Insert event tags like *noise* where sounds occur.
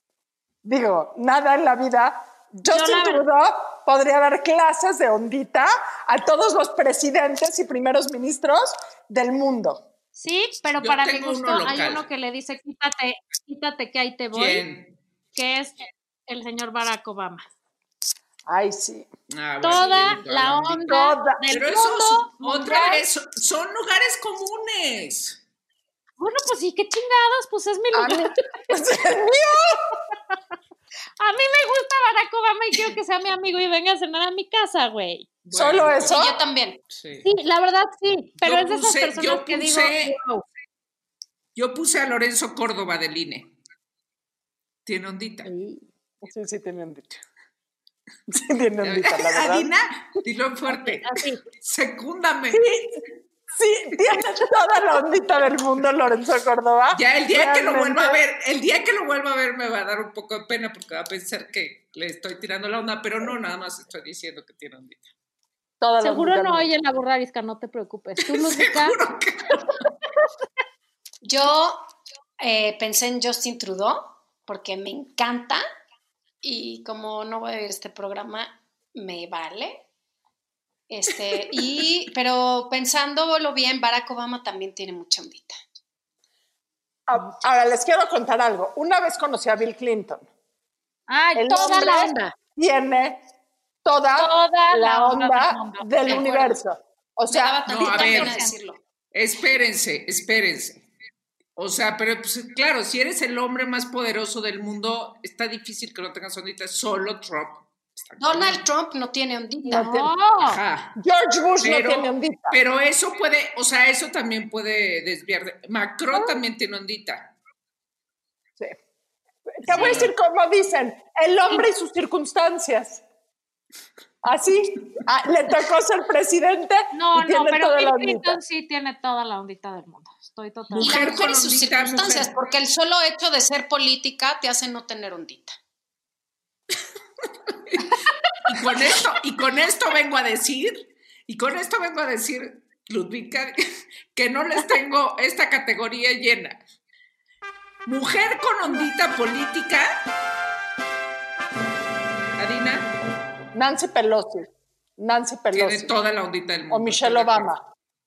Digo, nada en la vida. Justin la verdad- Trudeau podría dar clases de ondita a todos los presidentes y primeros ministros del mundo. Sí, pero Yo para mi tengo uno gusto hay local. uno que le dice quítate, quítate que ahí te voy, ¿Quién? que es el señor Barack Obama. *laughs* Ay, sí. Ah, bueno, Toda tiene toda la ondita. onda Toda. del Pero mundo. esos, otra mundial. vez, son- son lugares comunes. Bueno, pues sí, qué chingados, pues es mi A lugar. *laughs* mí, el mío. A mí me gusta Barack Obama y quiero que sea mi amigo y venga a cenar a mi casa, güey. Solo eso. Sí, yo también. Sí. Sí, la verdad sí, pero Yo es de esas puse- personas yo que digo, puse- wow. Yo puse a Lorenzo Córdoba del INE. Tiene ondita. Sí, sí, tiene ondita. Sí, tiene ondita, la verdad. *laughs* Adina, dilo fuerte. *laughs* Así. Secúndame. Sí, tiene toda la ondita del mundo, Lorenzo Córdoba. Ya el día que lo vuelva a Realmente. ver, el día que lo vuelva a ver me va a dar un poco de pena porque va a pensar que le estoy tirando la onda, pero no, nada más estoy diciendo que tiene ondita. Toda la Seguro ondita del no mundo. oyen la burra arisca, no te preocupes. *laughs* Tú, *laughs* Lucica, Seguro que Yo eh, pensé en Justin Trudeau porque me encanta y como no voy a ver este programa, me vale. *laughs* Este, y, pero pensándolo bien, Barack Obama también tiene mucha ondita. Ah, Ahora les quiero contar algo. Una vez conocí a Bill Clinton. ay, El toda la hombre ah, onda. Tiene toda, Toda la la onda del onda mundo. del De acuerdo. universo. O Me sea, no, daba tantita a ver. pena decirlo. Espérense, espérense. O sea, pero pues, claro, si eres el hombre más poderoso del mundo, está difícil que no tengas ondita. Solo Trump. está Donald Trump no tiene ondita. No, No tiene- Ajá. George Bush no Pero, tiene ondita. pero eso puede, o sea, eso también puede desviar. de- Macron también tiene ondita. Sí. Te voy a decir como dicen, el hombre y sus circunstancias. Así, ah, le tocó ser presidente no, y no, tiene pero toda la Bill ondita. Clinton sí tiene toda la ondita del mundo. Estoy Y totalmente. la Mujer mujer y con sus ondita, circunstancias, mujer. porque el solo hecho de ser política te hace no tener ondita. Y con esto, y con esto vengo a decir, y con esto vengo a decir, Ludvika, que no les tengo esta categoría llena. Mujer con ondita política. Adina. Nancy Pelosi. Nancy Tiene Pelosi. toda la ondita del mundo. O Michelle estoy de Obama. acuerdo.